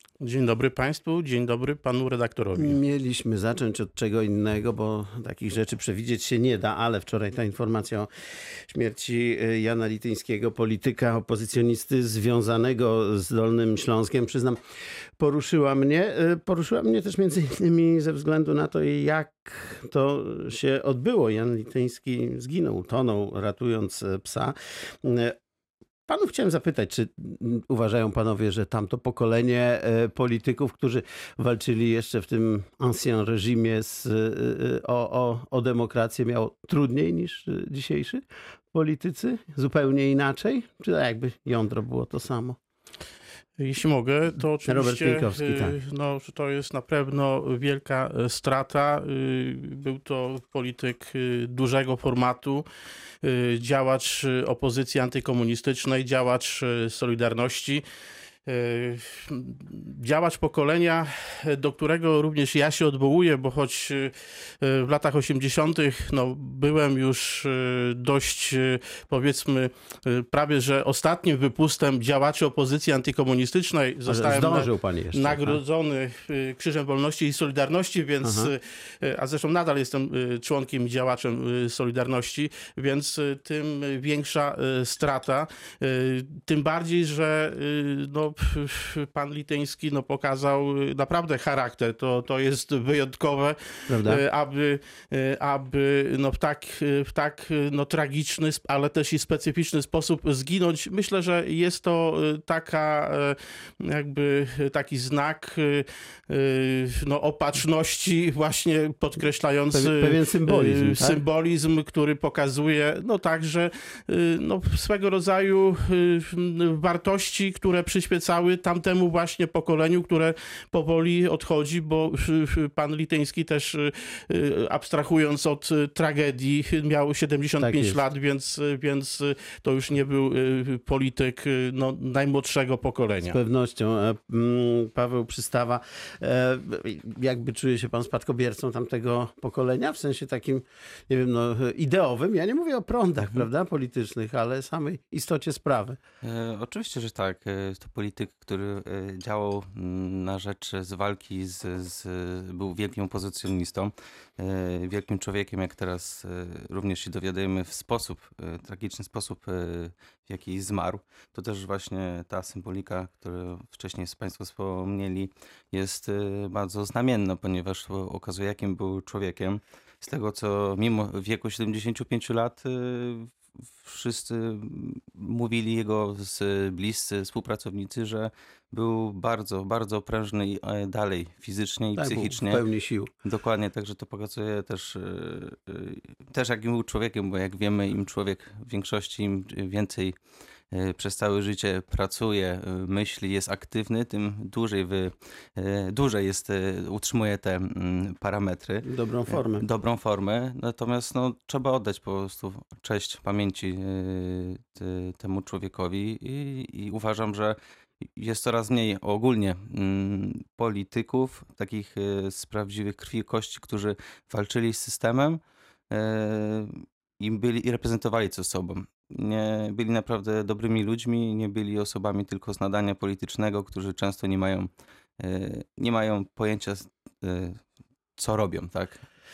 Dzień dobry Państwu, dzień dobry Panu redaktorowi. Mieliśmy zacząć od czego innego, bo takich rzeczy przewidzieć się nie da, ale wczoraj ta informacja o śmierci y, Jana Lityńskiego, polityka opozycjonisty związanego z Dolnym Śląskiem, przyznam, poruszyła mnie. Y, Poruszyła mnie też między innymi ze względu na to, jak to się odbyło. Jan Lityński zginął, utonął, ratując y, psa. Y, Panów chciałem zapytać, czy mm, uważają panowie, że tamto pokolenie e, polityków, którzy walczyli jeszcze w tym ancien reżimie z, e, e, o, o, o demokrację, miało trudniej niż e, dzisiejsi politycy? Zupełnie inaczej? Czy tak jakby jądro było to samo? Jeśli mogę, to oczywiście y, tak. no, to jest na pewno wielka y, strata. Y, Był to polityk dużego formatu, działacz opozycji antykomunistycznej, działacz Solidarności. Y, Działacz pokolenia, do którego również ja się odwołuję, bo choć y, y, w latach 80. No, byłem już dość, powiedzmy, prawie że ostatnim wypustem działaczy opozycji antykomunistycznej. Zostałem Zdążył pan jeszcze. nagrodzony Krzyżem Wolności i Solidarności, więc, Aha. a zresztą nadal jestem członkiem i działaczem Solidarności, więc tym większa strata. Tym bardziej, że no, pan Lityński no, pokazał y, naprawdę charakter. To, to jest wyjątkowe, Prawda? y, aby, y, aby no, w tak, w tak no, tragiczny, ale też i specyficzny sposób zginąć. Myślę, że jest to taka jakby taki znak no, opatrzności właśnie podkreślający Pewien- pewien symbolizm, tak? symbolizm, który pokazuje no także no, swego rodzaju wartości, które przyświecały tamtemu właśnie pokoleniu, które powoli odchodzi, bo pan Lityński też y, y, abstrahując od y, tragedii miał Tak 75 jest. lat, więc, więc to już nie był polityk no, najmłodszego Z pokolenia. pewnością. E, mm, Paweł Przystawa, e, jakby czuje się pan spadkobiercą tamtego pokolenia, w sensie takim, nie wiem, no, ideowym. Ja nie mówię o prądach, prawda, politycznych, ale samej istocie sprawy. E, oczywiście, że tak. E, to polityk, który e, działał mm, na rzecz z walki z, z był wielkim opozycjonistą, e, wielkim człowiekiem, jak teraz e, również się dowiadujemy w sposób, e, tragiczny sposób, e, w jaki zmarł. To też właśnie ta symbolika, którą wcześniej Państwo wspomnieli, jest e, bardzo znamienna, ponieważ okazuje, jakim był człowiekiem. Z tego, co mimo wieku 75 lat e, wszyscy mówili jego z bliscy współpracownicy, że był bardzo, bardzo prężny i e, dalej fizycznie i Tak, był psychicznie. w pełni sił. Dokładnie, także to pokazuje też, e, e, też jakim był człowiekiem, bo jak wiemy, im człowiek w większości, im więcej przez całe życie pracuje, e, myśli, jest aktywny, tym dłużej, wy, e, dłużej jest, e, utrzymuje te mm, parametry Dobrą formę. dobrą formę, natomiast no, trzeba oddać po prostu cześć pamięci temu człowiekowi i, i uważam, że jest coraz mniej ogólnie mm, polityków, takich z prawdziwych krwi i kości, którzy walczyli z systemem i byli i reprezentowali co sobą. Nie byli naprawdę dobrymi ludźmi, nie byli osobami tylko z nadania politycznego, którzy często nie mają, yy, nie mają pojęcia, yy, co robią, tak?